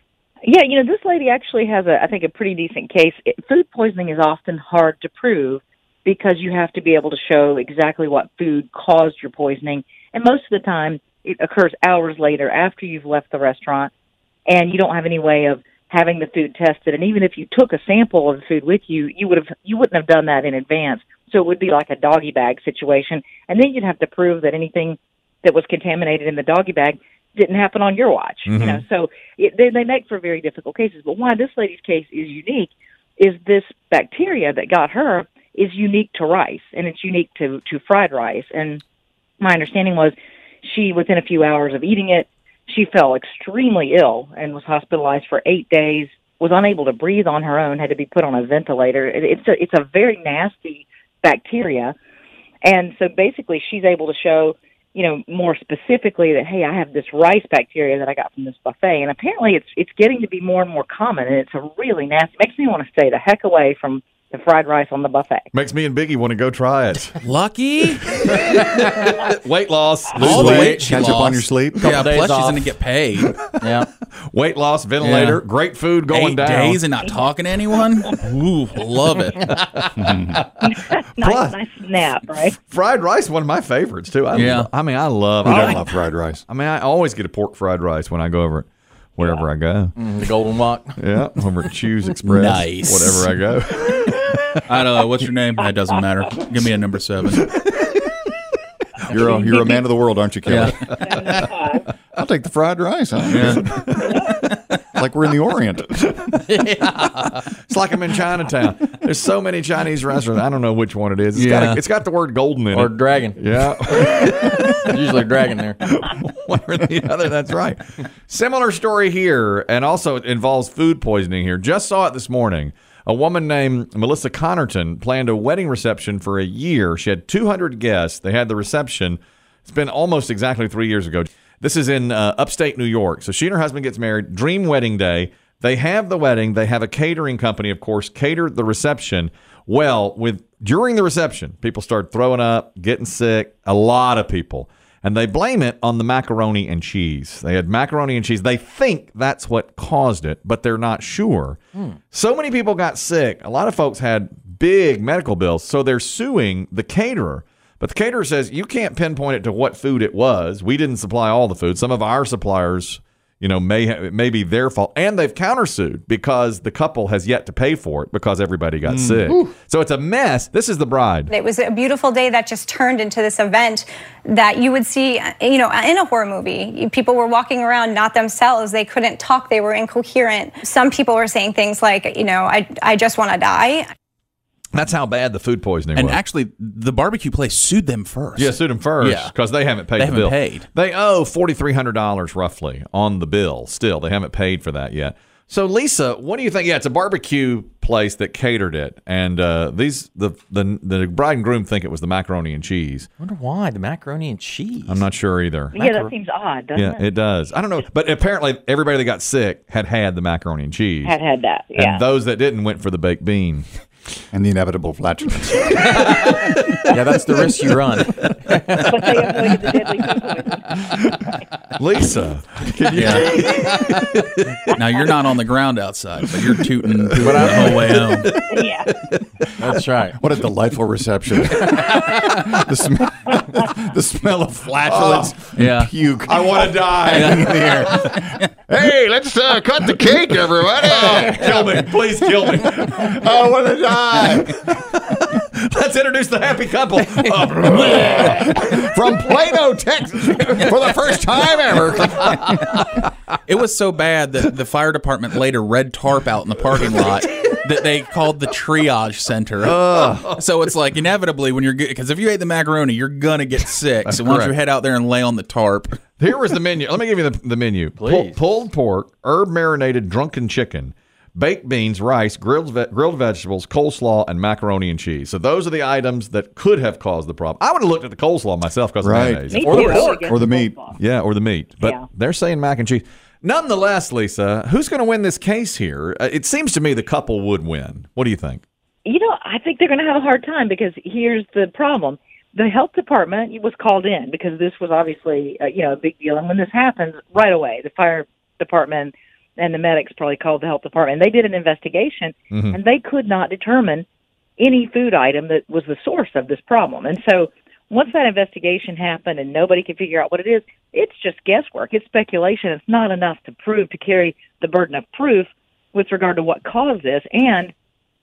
Yeah, you know, this lady actually has a, I think, a pretty decent case. It, food poisoning is often hard to prove because you have to be able to show exactly what food caused your poisoning. And most of the time, it occurs hours later after you've left the restaurant and you don't have any way of having the food tested. And even if you took a sample of the food with you, you would have, you wouldn't have done that in advance. So it would be like a doggy bag situation. And then you'd have to prove that anything that was contaminated in the doggy bag didn't happen on your watch. You know, so it, they, they make for very difficult cases. But why this lady's case is unique is this bacteria that got her is unique to rice, and it's unique to to fried rice. And my understanding was she, within a few hours of eating it, she fell extremely ill and was hospitalized for eight days. Was unable to breathe on her own, had to be put on a ventilator. It, it's a it's a very nasty bacteria. And so basically, she's able to show, you know, more specifically that hey, I have this rice bacteria that I got from this buffet, and apparently it's it's getting to be more and more common, and it's a really nasty. Makes me want to stay the heck away from the fried rice on the buffet. Makes me and Biggie want to go try it. Lucky. weight loss, lose All the weight, weight she catch up on lost. your sleep. yeah, days plus she's off. going to get paid. yeah. weight loss, ventilator, Yeah. great food going Eight down. days and not talking to anyone. Ooh, love it. Nice, Plus- nice nap, right? fried rice, one of my favorites too. I, Yeah. I mean, I love. I I, don't love fried rice. I mean, I always get a pork fried rice when I go over it, wherever I go. The Golden Rock. Yeah, over at Choose Express, Nice. whatever I go. I don't know. What's your name? That doesn't matter. Give me a number seven. You're a, you're a man of the world, aren't you, Kelly? I'll take the fried rice. Huh? it's like we're in the Orient. It's like I'm in Chinatown. There's so many Chinese restaurants. I don't know which one it is. It's got Yeah. a, it's got the word golden in Or it. Dragon. Yeah, Usually Dragon there. one or the other. That's right. Similar story here, and also it involves food poisoning here. Just saw it this morning. A woman named Melissa Connerton planned a wedding reception for a year. She had 200 guests. They had the reception. It's been almost exactly three years ago. This is in uh, upstate New York. So she and her husband gets married. Dream wedding day. They have the wedding. They have a catering company, of course, cater the reception. Well, with during the reception, people start throwing up, getting sick. A lot of people, and they blame it on the macaroni and cheese. They had macaroni and cheese. They think that's what caused it, but they're not sure. So many people got sick. A lot of folks had big medical bills, so they're suing the caterer. But the caterer says you can't pinpoint it to what food it was. We didn't supply all the food. Some of our suppliers, you know, may ha- it may be their fault, and they've countersued because the couple has yet to pay for it because everybody got sick. So it's a mess. This is the bride. It was a beautiful day that just turned into this event that you would see, you know, in a horror movie. People were walking around not themselves. They couldn't talk. They were incoherent. Some people were saying things like, you know, I, I just want to die. That's how bad the food poisoning And was. actually, the barbecue place sued them first. yeah, sued them first Yeah. because they haven't paid They the haven't bill. paid. They owe forty three hundred dollars roughly on the bill. Still, they haven't paid for that yet. So, Lisa, what do you think? Yeah, it's a barbecue place that catered it, and uh, these the, the the bride and groom think it was the macaroni and cheese. I wonder why the macaroni and cheese. I'm not sure either. Yeah, that seems odd, doesn't Yeah, it? it does. I don't know, but apparently everybody that got sick had had the macaroni and cheese, Had had that. and Yeah. those that didn't went for the baked bean. And the inevitable flatulence. Yeah, that's the risk you run. but they avoided the deadly food poisoning. Lisa, Yeah. now you're not on the ground outside, but you're tooting, tooting the whole way home. Yeah. That's right. What a delightful reception. the, sm- the smell of flatulence. Yeah. Puke. I want to die. hanging in the air. Hey, let's uh, cut the cake, everybody. Oh, kill me. Please kill me. I want to die. Let's introduce the happy couple. Uh, From Plano, Texas, for the first time ever. It was so bad that the fire department laid a red tarp out in the parking lot that they called the triage center. So it's like inevitably when you're because if you ate the macaroni, you're gonna get sick. so once you correct. head out there and lay on the tarp, Here was the menu. Let me give you the, the menu. Pull, Please. pulled pork, herb marinated drunken chicken, baked beans, rice, grilled ve- grilled vegetables, coleslaw, and macaroni and cheese. So those are the items that could have caused the problem. I would have looked at the coleslaw myself because Right. of mayonnaise. Me Or the too. I would pork. guess Or the both meat. of 'em. Yeah, or the meat. But Yeah. they're saying mac and cheese. Nonetheless, Lisa, who's going to win this case here? Uh, It seems to me the couple would win. What do you think? You know, I think they're going to have a hard time because here's the problem. The health department was called in because this was obviously, uh, you know, a big deal. And when this happens, right away, the fire department and the medics probably called the health department. They did an investigation and they could not determine any food item that was the source of this problem. And so once that investigation happened and nobody can figure out what it is, it's just guesswork. It's speculation. It's not enough to prove, to carry the burden of proof with regard to what caused this. And